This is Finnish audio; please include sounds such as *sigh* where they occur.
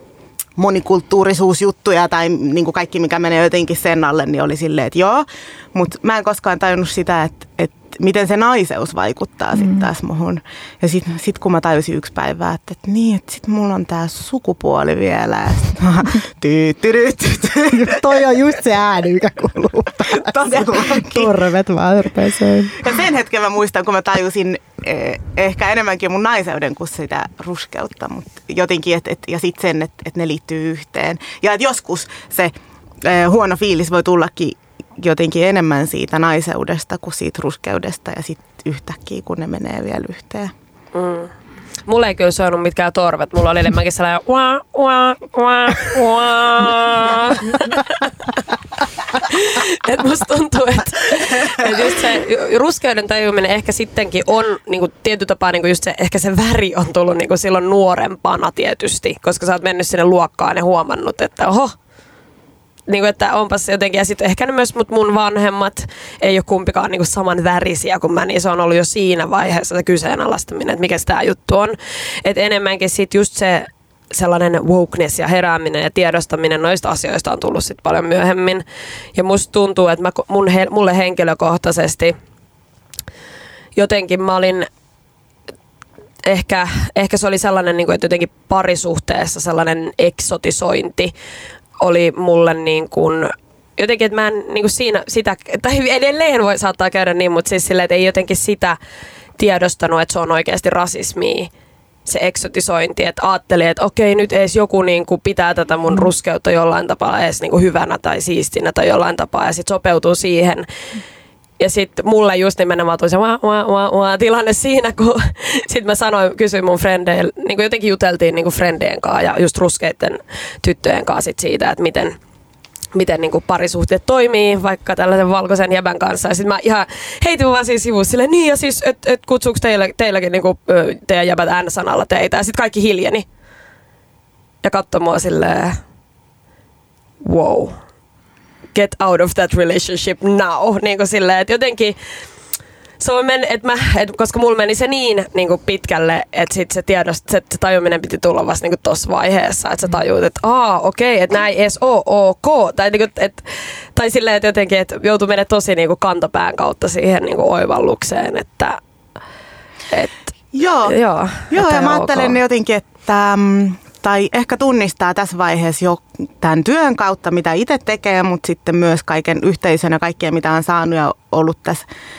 monikulttuurisuusjuttuja tai niin kuin kaikki, mikä menee jotenkin sen alle, niin oli silleen, että joo. Mutta mä en koskaan tajunnut sitä, että, että miten se naiseus vaikuttaa mm. sitten taas muhun. Ja sitten sit kun mä tajusin yksi päivä, että, että niin, että sitten mulla on tämä sukupuoli vielä. Ja Toi on just se ääni, mikä kuuluu *laughs* Torvet vaan Ja sen hetken mä muistan, kun mä tajusin eh, ehkä enemmänkin mun naiseuden kuin sitä ruskeutta. Mutta jotenkin, et, et, ja sitten sen, että et ne liittyy yhteen. Ja että joskus se eh, huono fiilis voi tullakin jotenkin enemmän siitä naiseudesta kuin siitä ruskeudesta ja sitten yhtäkkiä, kun ne menee vielä yhteen. Mm. mulla ei kyllä soinut mitkään torvet. Mulla oli enemmänkin sellainen wah, wah, wah, wah. *laughs* Et musta tuntuu, että et just se ruskeuden tajuminen ehkä sittenkin on niinku, tietyllä tapaa niinku just se, ehkä se väri on tullut niinku silloin nuorempana tietysti, koska sä oot mennyt sinne luokkaan ja huomannut, että oho, niin kuin, että onpas jotenkin, ja sitten ehkä ne myös mut mun vanhemmat ei ole kumpikaan niin kuin saman värisiä kuin mä, niin se on ollut jo siinä vaiheessa se kyseenalaistaminen, että mikä tämä juttu on. Että enemmänkin sitten just se sellainen wokeness ja herääminen ja tiedostaminen noista asioista on tullut sitten paljon myöhemmin. Ja musta tuntuu, että mä, mun, he, mulle henkilökohtaisesti jotenkin mä olin ehkä, ehkä se oli sellainen, niin kuin, että jotenkin parisuhteessa sellainen eksotisointi oli mulle niin kuin, jotenkin, että mä en niin kuin siinä sitä, tai edelleen voi saattaa käydä niin, mutta siis silleen, että ei jotenkin sitä tiedostanut, että se on oikeasti rasismia se eksotisointi, että ajattelin, että okei, nyt edes joku niin kuin pitää tätä mun mm. ruskeutta jollain tapaa edes niin kuin hyvänä tai siistinä tai jollain tapaa ja sitten sopeutuu siihen. Ja sitten mulle just nimenomaan tuli se wah, wah, wah, wah, tilanne siinä, kun *laughs* sitten mä sanoin, kysyin mun frendeille, niin jotenkin juteltiin niin frendeen kanssa ja just ruskeiden tyttöjen kanssa sit siitä, että miten, miten niin parisuhteet toimii vaikka tällaisen valkoisen jäbän kanssa. Ja sitten mä ihan heitin vaan siinä sivussa silleen, niin ja siis, että et kutsuuko teille, teilläkin niin kuin, teidän jäbät N-sanalla teitä. Ja sitten kaikki hiljeni. Ja katsoi mua silleen, wow get out of that relationship now. Niin kuin silleen, että jotenkin se on men, että mä, et, koska mulla meni se niin, niin kuin pitkälle, että sit se tiedost, se, se tajuminen piti tulla vasta niin tuossa vaiheessa, että sä tajuut, että aa, okei, okay, että näin ei edes ole ok. Tai, niin kuin, et, tai silleen, että jotenkin, että joutuu mennä tosi niin kuin kantapään kautta siihen niin kuin oivallukseen, että et, Joo, joo, joo ja mä ajattelen okay. jotenkin, että mm, tai ehkä tunnistaa tässä vaiheessa jo tämän työn kautta, mitä itse tekee, mutta sitten myös kaiken yhteisön ja kaikkea, mitä on saanut ja ollut tässä